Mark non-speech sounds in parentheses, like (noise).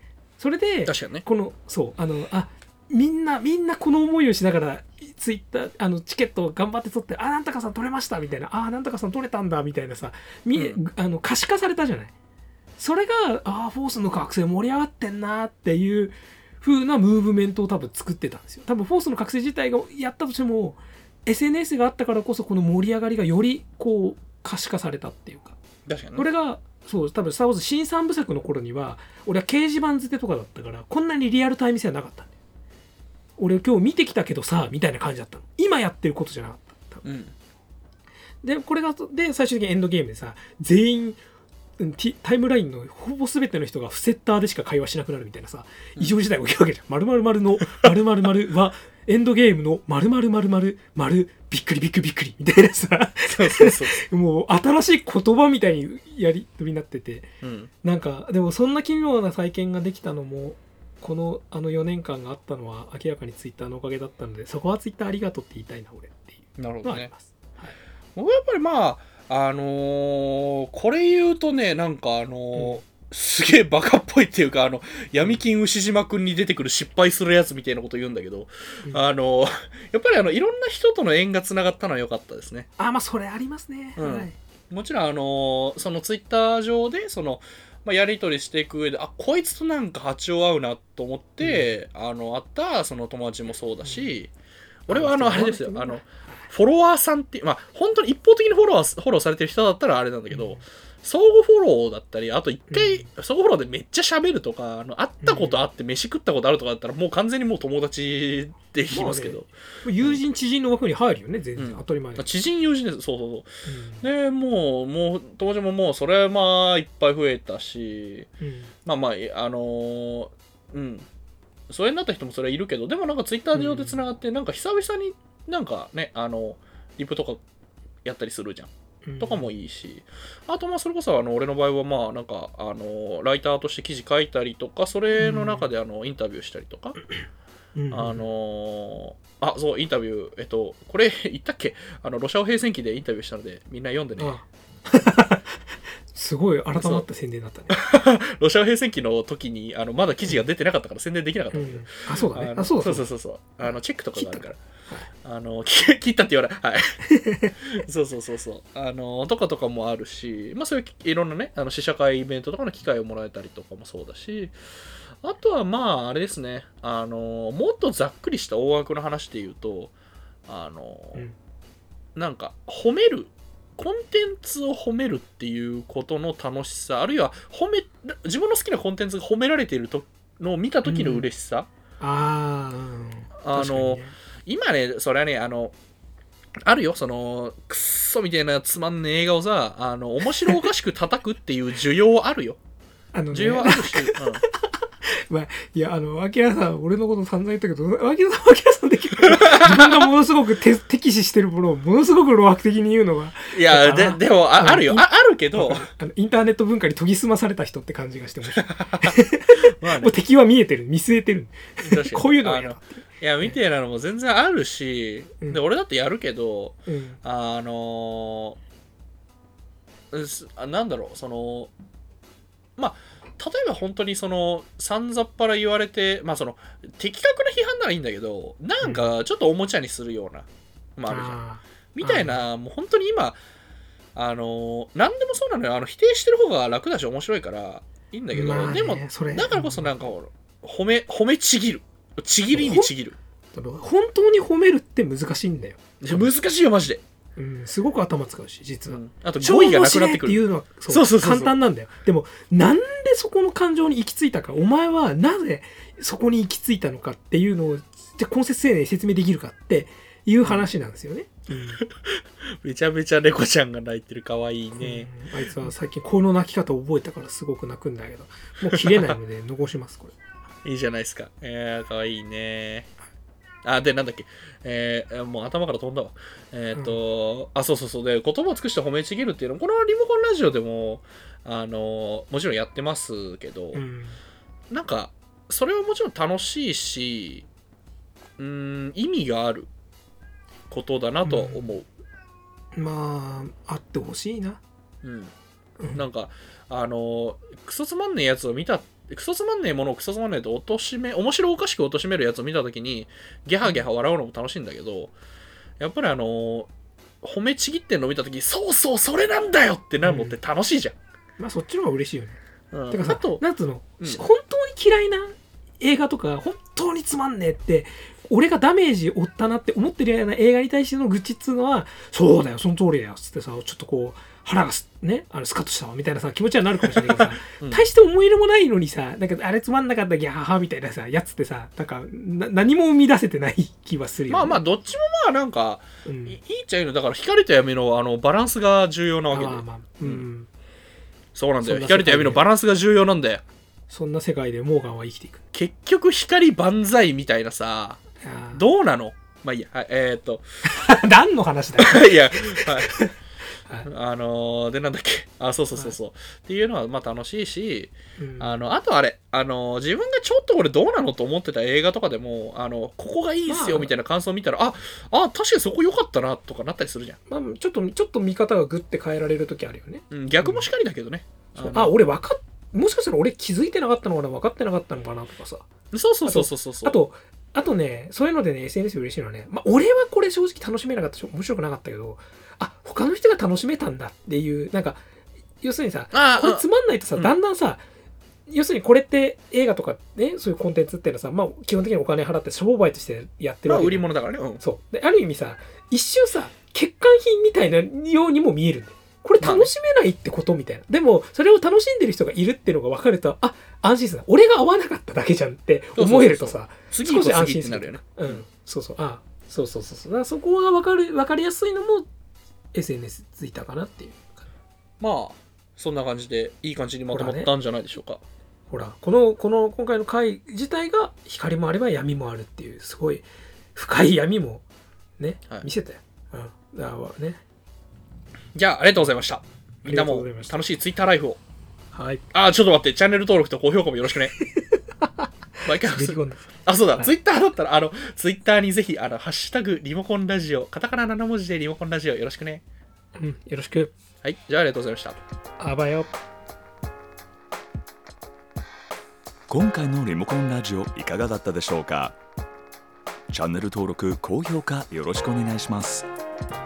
それで確かにねこのそうあのあみんなみんなこの思いをしながらツイッターあのチケットを頑張って取ってあなんとかさん取れましたみたいなあなんとかさん取れたんだみたいなさみ、うあの可視化されたじゃないそれがあフォースの覚醒盛り上がってんなっていう風なムーブメントを多分作ってたんですよ多分フォースの覚醒自体がやったとしても SNS があったからこそこの盛り上がりがよりこう可視化されたっていうか確かにねこれがそう多分「スター・ウォーズ」新三部作の頃には俺は掲示板捨てとかだったからこんなにリアルタイム性はなかったんだよ俺今日見てきたけどさみたいな感じだったの今やってることじゃなかった多分うんでこれがで最終的にエンドゲームでさ全員うんティタイムラインのほぼ全ての人がフセッターでしか会話しなくなるみたいなさ異常事態が起きるわけじゃん。まるまるまるのまるまるまるはエンドゲームのまるまるまるまるまるびっくりびっくりびっくりみたいなさそうそうそうもう新しい言葉みたいにやり取りになっててうんなんかでもそんな奇妙な体験ができたのもこのあの4年間があったのは明らかにツイッターのおかげだったのでそこはツイッターありがとうって言いたいな俺っていなうるほのどはありねます。僕はやっぱりまああのーこれ言うとねなんかあのーすげえバカっぽいっていうかあの闇金牛島くんに出てくる失敗するやつみたいなこと言うんだけど、うんあのーやっぱりあのいろんな人との縁がつながったのは良かったですねあまあそれありますね。うんはいもちろんあのーそのツイッター上でその、まあ、やり取りしていく上であこいつとなんか波長合うなと思って、あの会ったその友達もそうだし、俺はあのあれですよあのフォロワーさんってまあ本当に一方的にフォロワーフォローされてる人だったらあれなんだけど、相互フォローだったりあと一回、うん相互フォローでめっちゃ喋るとかあの会ったことあって飯食ったことあるとかだったらもう完全にもう友達できますけど、友人知人の枠に入るよね全然、うん当たり前だ知人友人ですそうそうそううでもうもう当時ももうそれはまあいっぱい増えたしんうんまあまあいあのーうん疎遠になった人もそれはいるけどでもなんかツイッター上でつながって、なんか久々になんかねあのリプとかやったりするじゃんうんとかもいいし、あとまあそれこそあの俺の場合はまあなんかあのライターとして記事書いたりとかそれの中であのインタビューしたりとか、うんあのーあそうインタビューえっとこれ言ったっけあのロシア平戦期でインタビューしたのでみんな読んでねあ (laughs) すごい改まった宣伝だったね。ロシア平戦期の時にあのまだ記事が出てなかったから宣伝できなかったうんだけど、んあそうだあね。のあそうだそうそうそそうそうあのチェックとかがあるからあのき切ったって言わない (laughs) はい (laughs) そうそうそうそうあのとかとかもあるしまあそういうきいろんなねあの試写会イベントとかの機会をもらえたりとかもそうだしあとはまああれですねあのもっとざっくりした大枠の話で言うとあの、うんなんか褒めるコンテンツを褒めるっていうことの楽しさあるいは褒め自分の好きなコンテンツが褒められているとのを見た時の嬉しさ、あーうんあの確かにね今ねそれはねあのあるよそのクッソみたいなつまんねえ映画をさあの面白おかしく叩くっていう需要はあるよあ (laughs) のね需要はあるし、いや、あの、アキラさん、俺のこと散々言ったけど、アキラさん、アキラさんで結構、自分がものすごくて敵視してるものを、ものすごく老悪的に言うのが、 (laughs) うん、いやででもああるよああるけどあのインターネット文化に研ぎ澄まされた人って感じがして面白いま (laughs) もあうね敵は見えてる、見据えてる。確かにこういうのはあやだのいやみたいなのも全然あるし、うんで俺だってやるけどうん。あのーうすあなんだろうそのまあ例えば本当にそのさんざっぱら言われてまあその的確な批判ならいいんだけどなんかちょっとおもちゃにするような、まああるじゃんあみたいなもう本当に今あのー何でもそうなのよあの否定してる方が楽だし面白いからいいんだけど、まあねでもそれだからこそなんかほら褒め褒めちぎるちぎりにちぎるー本当に褒めるって難しいんだよ。いや難しいよマジで、うん、すごく頭使うし、実は。あと超語彙が面なく白ないってってくいるうのはそうそうそうそうそう簡単なんだよでもなんでそこの感情に行き着いたかお前はなぜそこに行き着いたのかっていうのをじゃあ根節丁寧に説明できるかっていう話なんですよね、めちゃめちゃ猫ちゃんが泣いてるかわいいね。うんあいつは最近この泣き方を覚えたからすごく泣くんだけどもう切れないので残しますこれいいじゃないですか。えー、かわいいね。あ、で、なんだっけ。えー、もう頭から飛んだわ。えっ、と、あ、そうそうそう。で、言葉を尽くして褒めちぎるっていうの、このリモコンラジオでも、あの、もちろんやってますけど、うんなんか、それはもちろん楽しいし、うーん意味があることだなとは思う、まああってほしいなうんなんかあのクソつまんねえやつを見たクソつまんねえものをクソつまんねえと貶としめ面白おかしく貶としめるやつを見た時にゲハゲハ笑うのも楽しいんだけどやっぱりあの褒めちぎってんの見た時そうそうそれなんだよってなるのって楽しいじゃん、まあそっちの方が嬉しいよねうんてかあさとなんつうの、うんし本当に嫌いな映画とか本当につまんねえって俺がダメージ負ったなって思ってるような映画に対しての愚痴っつうのはそうだよその通りだよっつってさちょっとこう腹がすねあのスカッとしたわみたいなさ気持ちはなるかもしれないけどさ、うん大して思い入れもないのにさなんかあれつまんなかったギャハハみたいなさやつってさなんかな何も生み出せてない気はするよ、ね、まあまあどっちもまあなんかうんいいいっちゃいいのだから光と闇のあのバランスが重要なわまあけで、まあまあうん、そうなんだそんよな光と闇のバランスが重要なんだよそんな世界でモーガンは生きていく結局光万歳みたいなさあーどうなのまあいいや、はい、えー、っと (laughs) 何の話だよいや、はい。あのーで、なんだっけ。あ、そうそうそうそう。っていうのは、まあ楽しいし、うんあの、あとあれ、あのー自分がちょっとこれどうなのと思ってた映画とかでも、あの、ここがいいっすまよあみたいな感想を見たら、あ、あ、確かにそこ良かったな、とかなったりするじゃん。まあ、ちょっと、ちょっと見方がグッて変えられる時あるよね。うん、逆もしかりだけどね。そうああ、の俺分かっ、もしかしたら俺気づいてなかったのかな、分かってなかったのかなとかさ。そうそうそうそうそうそう。あ、と、あとね、そういうのでね、SNS 嬉しいのはね、まあ、俺はこれ正直楽しめなかったし、面白くなかったけど、あ、他の人が楽しめたんだっていう、なんか、要するにさ、あこれあつまんないとさ、うんだんだんさ、要するにこれって映画とかね、そういうコンテンツっていうのはさ、まあ、基本的にお金払って商売としてやってるまあ、わけじ売りゃん物だからね。うん。そう。で、ある意味さ、一瞬さ、欠陥品みたいなようにも見えるんだよ。これ楽しめないってことみたいな。でも、それを楽しんでる人がいるっていうのが分かると、あ、安心するな。俺が合わなかっただけじゃんって思えるとさ、次行こ少しう、安次心ってすなるるよね。うん。そうそう。あ、そうそうそうそう。だからそこが分かる、分かりやすいのも、SNS ついたかなっていう。まあ、そんな感じで、いい感じにまとまほらっねたんじゃないでしょうか。ほら、この、この、今回の回自体が、光もあれば闇もあるっていう、すごい深い闇も、ね、はい見せたよ。うん。だからね。じゃあ、ありがとうございました。みんなありがとうもございました楽しいツイッターライフを。 (laughs) はい。あー、ちょっと待って、チャンネル登録と高評価もよろしくね。毎回滑り込んだ。あ、そうだ、ツイッターだったら、あの、ツイッターにぜひ、あの、ハッシュタグ、リモコンラジオ、カタカナ7文字でリモコンラジオよろしくね。うん。よろしく。はい、じゃあありがとうございました。あばよ。今回のリモコンラジオいかがだったでしょうかチャンネル登録高評価よろしくお願いします